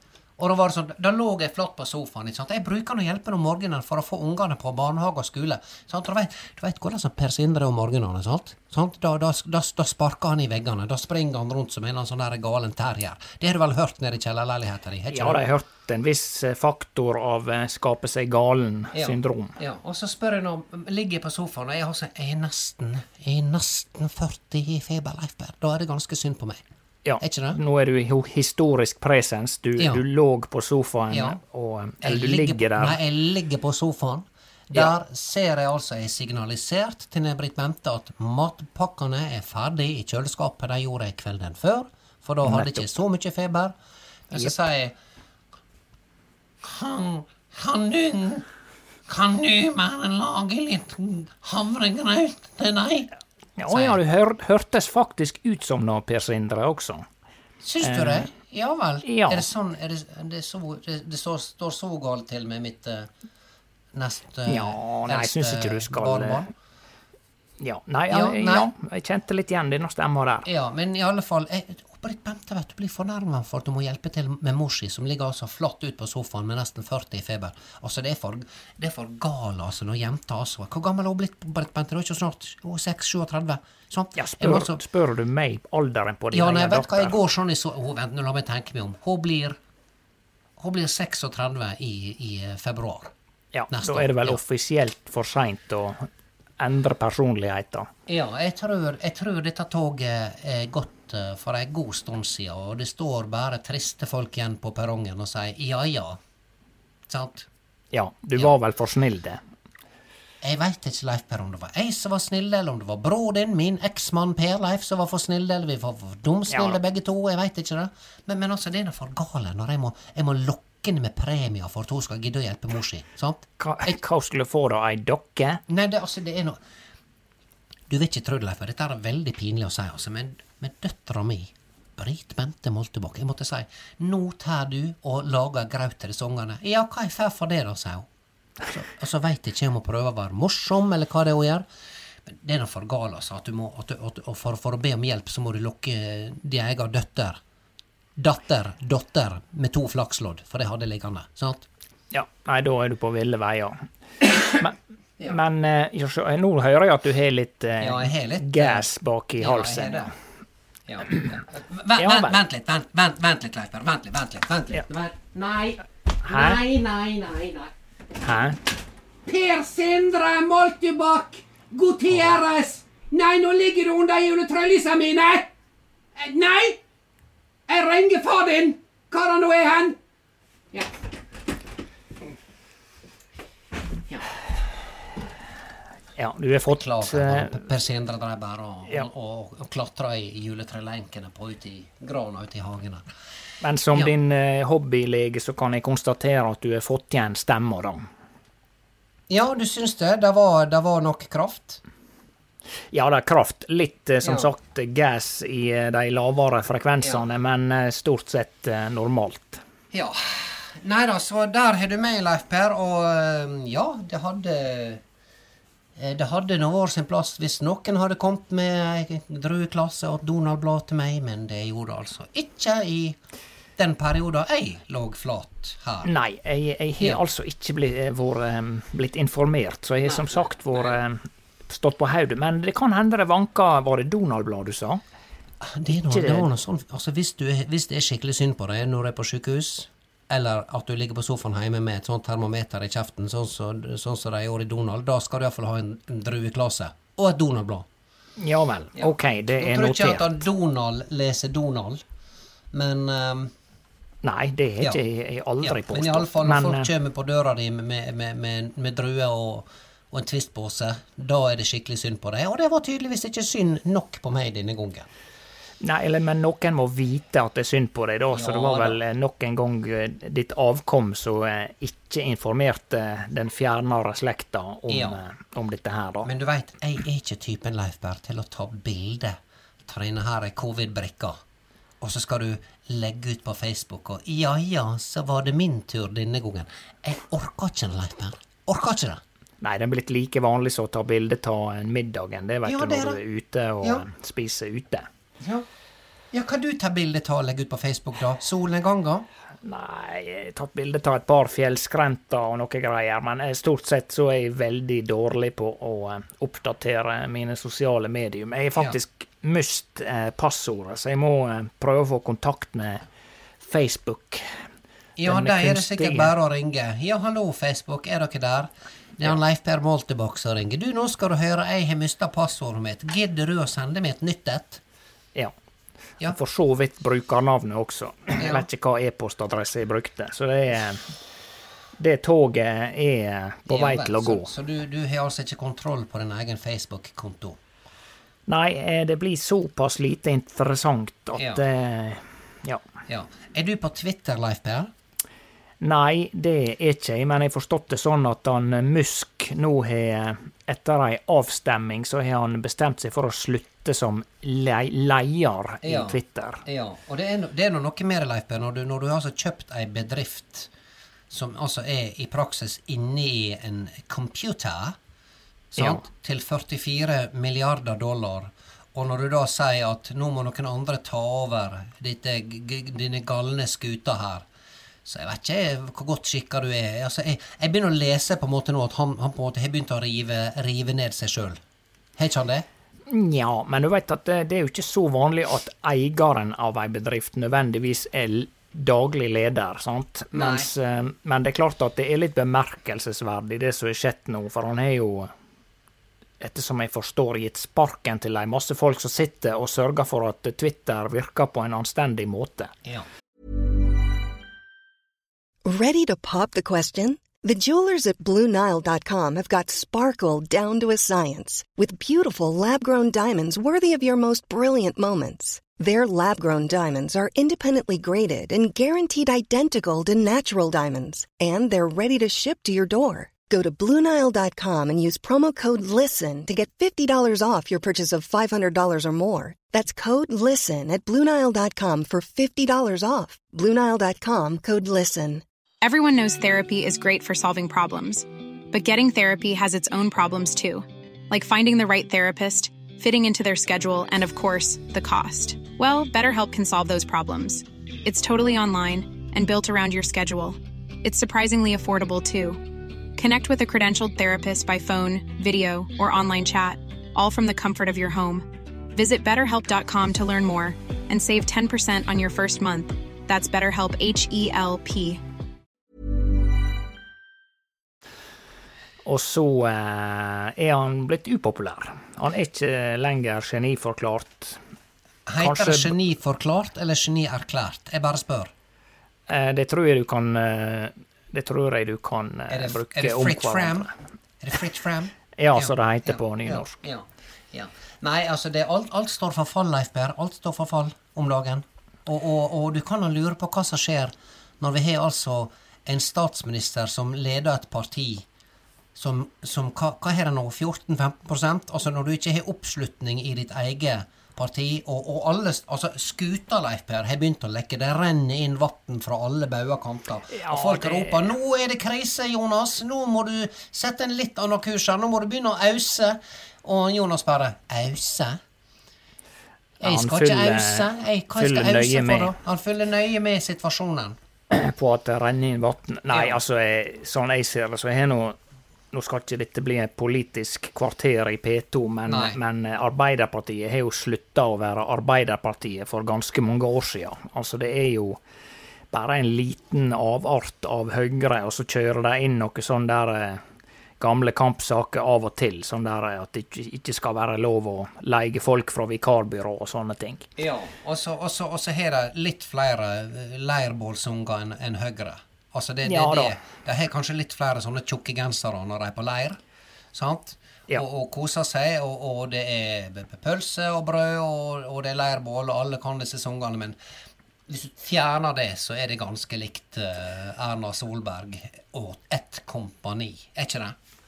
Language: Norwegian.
Og da var det sånn, da lå jeg flatt på sofaen. Ikke sant? Jeg bruker å hjelpe om morgenen for å få ungene på barnehage og skole. Sant? Du vet, du vet hvordan som Per Sindre om morgenene. Sant? Sant? Da, da, da, da sparker han i veggene. Da springer han rundt som en sånn der galen terrier. Det har du vel hørt nede i kjellerleiligheten din? Ja, det de har hørt en viss eh, faktor av eh, skape seg galen-syndrom. Ja, og så spør jeg nå, ligger jeg på sofaen, og jeg, har sånn, jeg er nesten jeg er nesten 40 i feber, Da er det ganske synd på meg. Ja. Er ikke det? Nå er du i historisk presens. Du, Ja. du lå på sofaen, Ja. og, eh, Jeg eller du ligger der. Nei, jeg ligger på sofaen. Der ser jeg altså jeg signalisert til Britt Bente at matpakkene er ferdig i kjøleskapet. Det gjorde jeg kvelden før, for da hadde jeg ikke så mye feber. Men så sier jeg kan, kan du Kan du bare lage litt havregrøt til deg? Ja, ja, du hør, hørtes faktisk ut som noe, Per Sindre, også. Syns du det? Ja vel. Eh, ja. Er det sånn er det, det, så, det, det står, står så galt til med mitt uh, neste Ja, nei, jeg syns ikke du skal barnebarn? Ja, nei, Ja, ja, nei. ja, jeg kjente litt igjen denne stemma der. Ja, men i alle fall jeg, Britt Bente vet du blir fornærma for at du må hjelpe til med mor si, som ligger altså flatt ut på sofaen med nesten 40 i feber. Altså, det er for, det er for gal, altså, når jenta altså Hvor gammel er hun blitt, Britt Bente? Det er ikke snart hun er 6-37? Sånn. Ja, spør, altså- spør du meg alderen på din Ja, egen vet hva, jeg går sånn i så... Oh, vent, nå la meg tenke meg om. Hun blir Hun blir 36 i, i februar. Ja, da er det vel ja. offisielt for seint å endre personligheter. Ja, jeg tror, jeg tror dette toget er gått for ei god stund siden, og det står bare triste folk igjen på perrongen og sier ja ja. Sant? Ja, du Ja. var vel for snill, det. Jeg veit ikke, Leif Per, om det var jeg som var snill, eller om det var bror din, min eksmann Per Leif, som var for snill, eller vi var for dumsnille Ja. begge to, jeg veit ikke det. Men, men altså, det er da for gale når jeg må, jeg må lokke henne med premier for at hun skal gidde å hjelpe mor si. Sant? Hva, hva skulle du få da, ei dokke? Nei, det, altså, det er noe Du vil ikke tro det, Leif, dette er veldig pinlig å si, altså, men, men døtra mi Britt Bente Moltebakk. Jeg måtte si nå tar du og lager graut til disse ungene. Ja, hva er fair for det, da, sier hun. Så, og så veit ikke om hun prøver å være morsom, eller hva det er hun gjør. Men det er nå for galt, altså. At du må, at du, at, for, for å be om hjelp, så må du lokke din egen døtter. Datter, datter, med to flakslodd, for det hadde liggende. Sant? Ja, nei, da er du på ville veier. Men, Ja. Men eh, nå hører jeg at du har litt, eh, Ja, litt, eh, gass bak i Ja, halsen. Ja. Vent, Ja, vent, vent litt, vent, vent, vent litt, Leif Vent litt, vent litt. vent litt. Ja. Nei. Nei, nei, nei, nei. Hæ? Per Sindre Moltebakk Gutierrez! Nei, nå ligger du under juletrelisa mine! Eh, Nei! Jeg ringer far din! Hvor han nå er hen? Ja. Ja, du har fått Klager, eh, Per Sindre drev bare og, Ja. og, og klatra i juletrelenkene på ute i grana ute i hagen. Men som Ja. din uh, hobbylege så kan jeg konstatere at du har fått igjen stemma, da. Ja, du syns det? Det var, det var nok kraft? Ja, det er kraft. Litt, eh, som Ja. sagt, gass i eh, de lavere frekvensene, men eh, stort sett normalt. Ja. Nei da, så der har du meg, Leif Per, og ja, det hadde Det hadde nå vært sin plass hvis noen hadde kommet med ei drueklasse og Donald-blad til meg, men det gjorde det altså ikke i den perioden jeg lå flat her. Nei, jeg, jeg har Ja. altså ikke blitt, vært, blitt informert, så jeg har som sagt vært stått på hodet. Men det kan hende det vanka Var det Donald-blad du sa? Det er noe, det var noe sånn, altså hvis, du er, hvis det er skikkelig synd på deg når du er på sykehus, eller at du ligger på sofaen hjemme med et sånt termometer i kjeften, sånn som sånn så de gjorde i Donald, da skal du iallfall ha en, en drueklasse. Og et Donald-blad. Ja vel. Ok, det Jeg er tror ikke at Donald leser Donald, men um, Nei, det har Ja. jeg jeg aldri ja, Men påstått. iallfall når folk eh, kommer på døra di med, med, med, med druer og, og en Twist-pose, da er det skikkelig synd på deg. Og det var tydeligvis ikke synd nok på meg denne gangen. Nei, eller, men noen må vite at det er synd på deg, da. Så Ja det var vel eh, nok en gang eh, ditt avkom som eh, ikke informerte den fjernere slekta om, Ja. om dette her, da. Men du veit, jeg er ikke typen Leif Berr til å ta bilde av denne her covid-brikka, og så skal du legge ut på Facebook og ja ja, så var det min tur denne gangen. Jeg orker ikke det, Leif Berr. Orker ikke det. Nei, det er blitt like vanlig som å ta bilde av middagen. Det vet Ja, du når du er ute og Ja. spiser ute. Ja. ja, kan du ta bilde av og legge ut på Facebook, da? Solnedganger? Nei, jeg har tatt bilde av et par fjellskrenter og noe greier, men stort sett så er jeg veldig dårlig på å eh, oppdatere mine sosiale medium. Jeg har faktisk mist eh, passordet, så jeg må eh, prøve å få kontakt med Facebook. Ja, de er det sikkert bare å ringe. Ja, hallo, Facebook, er dere der? Det er han Leif Per Moltebakk som ringer. Du, nå skal du høre, jeg har mista passordet mitt. Gidder du å sende meg et nytt et? Ja. Ja. For så vidt brukernavnet også. Jeg vet ikke hva e-postadresse jeg brukte, så det er det toget er på Ja vei til å gå. Så, så du, du har altså ikke kontroll på din egen Facebook-konto? Nei, eh, det blir såpass lite interessant at Ja. eh, ja. Ja. Er du på Twitter, Leif Per? Nei, det er ikke jeg, men jeg har forstått det sånn at han eh, Musk nå har Etter ei avstemming så har han bestemt seg for å slutte som le leder i Ja. Twitter. Ja. Og det er, det er nå noe mer, Leif Per, når du, når du har altså kjøpt ei bedrift som altså er i praksis inne i en computer, sant, til 44 milliarder dollar, og når du da sier at nå må noen andre ta over denne galne skuter her, så jeg vet ikke hvor godt skikka du er. Altså, jeg, jeg begynner å lese på en måte nå at han, han på en måte har begynt å rive, rive ned seg sjøl. Har ikke han det? Nja, men du vet at det, det er jo ikke så vanlig at eieren av ei bedrift nødvendigvis er daglig leder, sant? Mens, eh, men det er klart at det er litt bemerkelsesverdig det som har skjedd nå, for han har jo ettersom jeg forstår, gitt sparken til ei masse folk som sitter og sørger for at Twitter virker på en anstendig måte. Ja. Ready to pop the question? The jewelers at BlueNile.com have got sparkle down to a science with beautiful lab grown diamonds worthy of your most brilliant moments. Their lab grown diamonds are independently graded and guaranteed identical to natural diamonds, and they're ready to ship to your door. Go to BlueNile.com and use promo code LISTEN to get $50 off your purchase of $500 or more. That's code LISTEN at BlueNile.com for $50 off. BlueNile.com code LISTEN. Everyone knows therapy is great for solving problems, but getting therapy has its own problems too, like finding the right therapist, fitting into their schedule, and of course, the cost. Well, BetterHelp can solve those problems. It's totally online and built around your schedule. It's surprisingly affordable too. Connect with a credentialed therapist by phone, video, or online chat, all from the comfort of your home. Visit betterhelp.com to learn more and save 10% on your first month. That's BetterHelp H E L P. Og så eh, er han blitt upopulær. Han er ikke lenger geniforklart. Heter det Kanskje- geniforklart eller genierklært? Jeg bare spør. Eh, det tror jeg du kan eh, Det tror jeg du kan Er det, bruke er det om hverandre. fram? Er det fritt fram? Ja, som det heter på nynorsk. Ja, ja, ja. Nei, altså, det, alt, alt står for fall, Leif Per. Alt står for fall om dagen. Og, og, og du kan jo lure på hva som skjer når vi har altså en statsminister som leder et parti som, som hva, hva har det nå, 14-15% Altså når du ikke har oppslutning i ditt eget parti, og, og alle altså Skuta, Leif Per, har begynt å lekke. Det renner inn vann fra alle bauger kanter. Ja, og folk det- roper 'Nå er det krise, Jonas! Nå må du sette en litt annen kurs her. Nå må du begynne å ause.' Og Jonas bare 'Ause?' Jeg han skal ikke følger- ause. Jeg, hva jeg skal ause med. for, da? Han følger nøye med situasjonen. på at det renner inn vann. Nei, Ja. altså, jeg, sånn jeg ser det, så har nå Nå skal ikke dette bli et politisk kvarter i P2, men, men Arbeiderpartiet har jo slutta å være Arbeiderpartiet for ganske mange år siden. Altså, det er jo bare en liten avart av Høyre, og så kjører de inn noe sånn der eh, gamle kampsaker av og til. Sånn der eh, at det ikke, skal være lov å leie folk fra vikarbyrå og sånne ting. Ja, og så, har de litt flere eh, leirbålsunger enn enn Høyre. Altså det, det, Ja, det, de har kanskje litt flere sånne tjukke gensere når de er på leir. Sant? Ja. Og, og koser seg, og, og det er pølse og brød, og, og det er leirbål, og alle kan disse sangene, men hvis du fjerner det, så er det ganske likt eh, Erna Solberg og ett kompani, er ikke det?